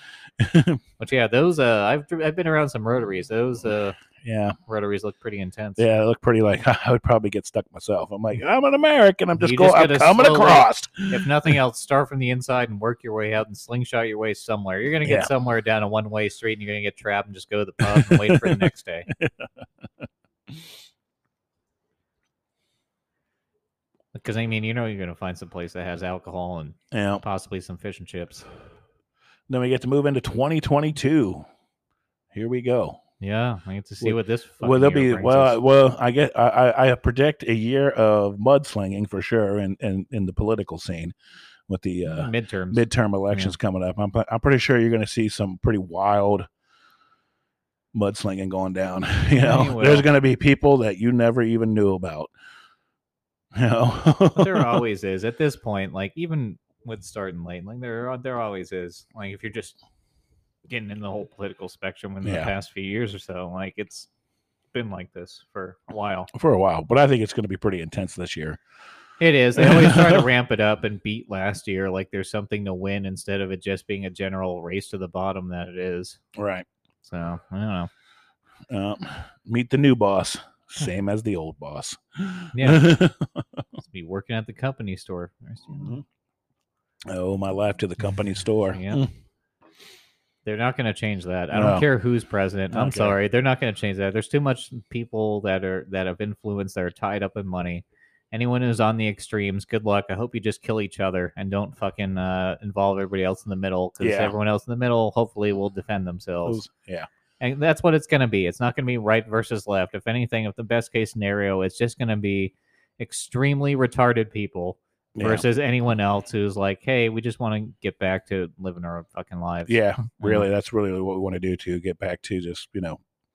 but yeah, those uh, I've dri- I've been around some rotaries. Those uh, Yeah, rotaries look pretty intense. yeah, it looked pretty like I would probably get stuck myself. I'm like, I'm an American. I'm just You going. just I'm gotta coming slowly- across. If nothing else, start from the inside and work your way out and slingshot your way somewhere. You're gonna get Yeah. somewhere down a one way street and you're gonna get trapped and just go to the pub and wait for the next day. Because I mean, you know, you're gonna find some place that has alcohol and Yeah. possibly some fish and chips. Then we get to move into 2022. Here we go. Yeah, I get to see Well- what this. well, fucking there'll year be brings well, us. well. I guess I, I, I predict a year of mudslinging for sure, in, in, in the political scene with the uh, midterms. midterm elections coming up. I'm, I'm pretty sure you're going to see some pretty wild mudslinging going down. You Yeah, know, you there's will. going to be people that you never even knew about. You know, But there always is at this point. Like even with starting late, like there are- there always is. Like if you're just getting in the whole political spectrum in the Yeah. past few years or so, like it's been like this for a while. for a while, but I think it's going to be pretty intense this year. It is. They always try to ramp it up and beat last year. Like there's something to win instead of it just being a general race to the bottom that it is. Right. So I don't know. Um, meet the new boss, same as the old boss. Yeah. Just be working at the company store. oh, my life to the company store. Hmm. Yeah. They're not going to change that. I don't No. care who's president. I'm Okay. sorry. They're not going to change that. There's too much people that are that have influence that are tied up in money. Anyone who's on the extremes, good luck. I hope you just kill each other and don't fucking uh, involve everybody else in the middle because Yeah. everyone else in the middle hopefully will defend themselves. Yeah. And that's what it's going to be. It's not going to be right versus left. If anything, if the best case scenario, it's just going to be extremely retarded people Yeah. versus anyone else who's like, hey, we just want to get back to living our fucking lives. Yeah, Really, that's really what we want to do to get back to just, you know,